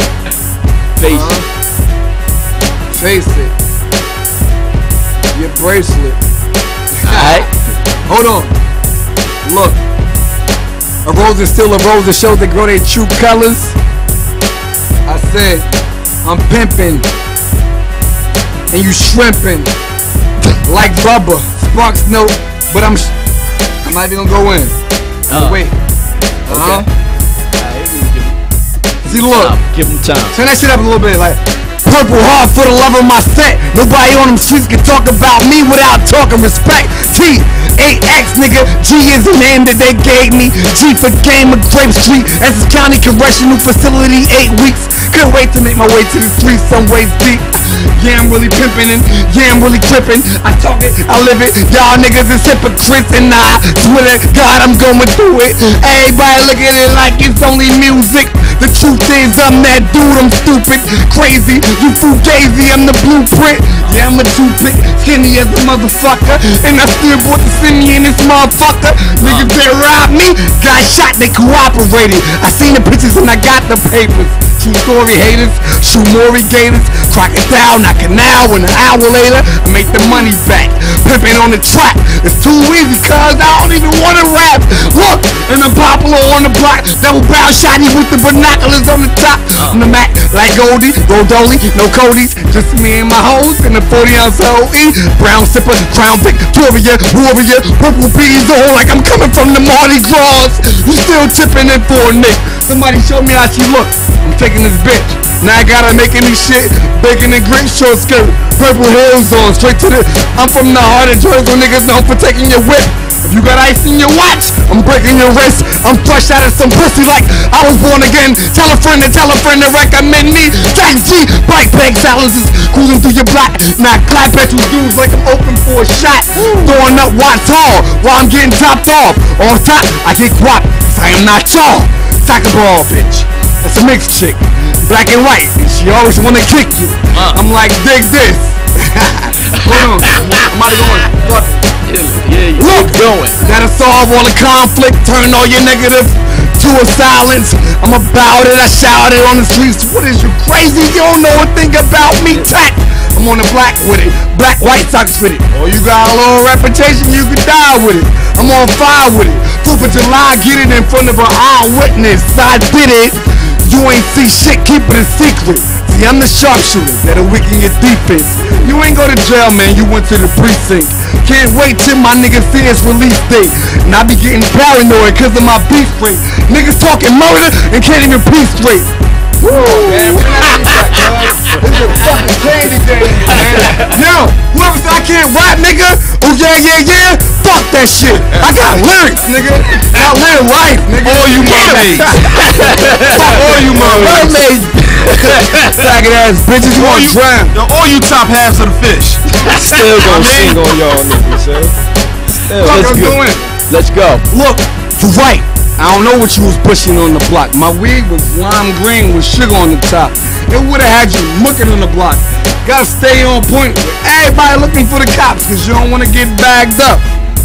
Face Uh-huh. it. Face it. Your bracelet. Alright. Hold on. Look. A rose is still a rose that shows they grow their true colors. I said, I'm pimping. And you shrimping. like rubber. Sparks no, but I'm. Sh- I'm not even gonna go in. Uh, Wait. Uh huh. Alright, we See, look. Give him time. Turn that shit up a little bit, like Purple heart for the love of my set. Nobody on them streets can talk about me without talking respect. T, 8X nigga, G is the name that they gave me. G for game of Grape Street, As Essex County Correctional Facility, eight weeks. Couldn't wait to make my way to the streets, some ways deep. Yeah, I'm really pimping and yeah, I'm really tripping. I talk it, I live it. Y'all niggas is hypocrites and I swear to God I'm going through it. Everybody look at it like it's only music. The truth is I'm that dude, I'm stupid, crazy. You fugazi, I'm the blueprint. Yeah, I'm a toothpick, skinny as a motherfucker. And I still bought the semi in this motherfucker. Niggas that robbed me, got shot, they cooperated. I seen the pictures and I got the papers. True story haters, Shumori gators, crocodile, not canal, and an hour later, I make the money back. Pimping on the track, it's too easy, cuz I don't even wanna rap. Look, and I'm popular on the block, double barrel shotty with the binoculars on the top. Uh. On the Mac, like Goldie, Rodoli, no Cody's, just me and my hoes, and the 40 ounce OE. Brown sipper, crown Victoria, warrior, purple bees, all like I'm coming from the Mardi Gras. You still tipping in for a nick. Somebody show me how she look. Taking this bitch. Now I gotta make any shit. Bacon and green short skirt. Purple heels on. Straight to the. I'm from the heart of Jersey. Niggas known for taking your whip. If you got ice in your watch, I'm breaking your wrist. I'm fresh out of some pussy like I was born again. Tell a friend to tell a friend to recommend me. Tax G, bike bag is cruising through your block. Now clap at you dudes like I'm open for a shot. Throwing up Watts Hall while I'm getting dropped off. On top, I get guap. I am not y'all. Soccer ball, bitch. That's a mixed chick. Black and white. And she always wanna kick you. I'm like, dig this. Hold on. I'm about to go on. Fuck it. Look, going. Gotta solve all the conflict, turn all your negative to a silence. I'm about it, I shout it on the streets. What is you crazy? You don't know a thing about me, tack. I'm on the black with it, black white socks with it. Oh, you got a little reputation, you could die with it. I'm on fire with it. Fourth of July, get it in front of an eyewitness. I did it. You ain't see shit, keep it a secret. See, I'm the sharpshooter that'll weaken your defense. You ain't go to jail, man, you went to the precinct. Can't wait till my nigga see his release date. And I be getting paranoid cause of my beef rate. Niggas talking murder and can't even peace straight. Woo. Yo, whoever said I can't rap, nigga, oh yeah, yeah, yeah, fuck that shit. I got lyrics, nigga. I live life, nigga. All you mermaids. all you mermaids. Faggot ass bitches, you want to drown. Yo, all you top halves of the fish. Still gonna sing on y'all niggas, son. Still, Fuck, let's I'm go. doing. Let's go. Look, you right. I don't know what you was pushing on the block. My wig was lime green with sugar on the top. It would have had you mucking on the block. Gotta stay on point. Everybody looking for the cops because you don't want to get bagged up.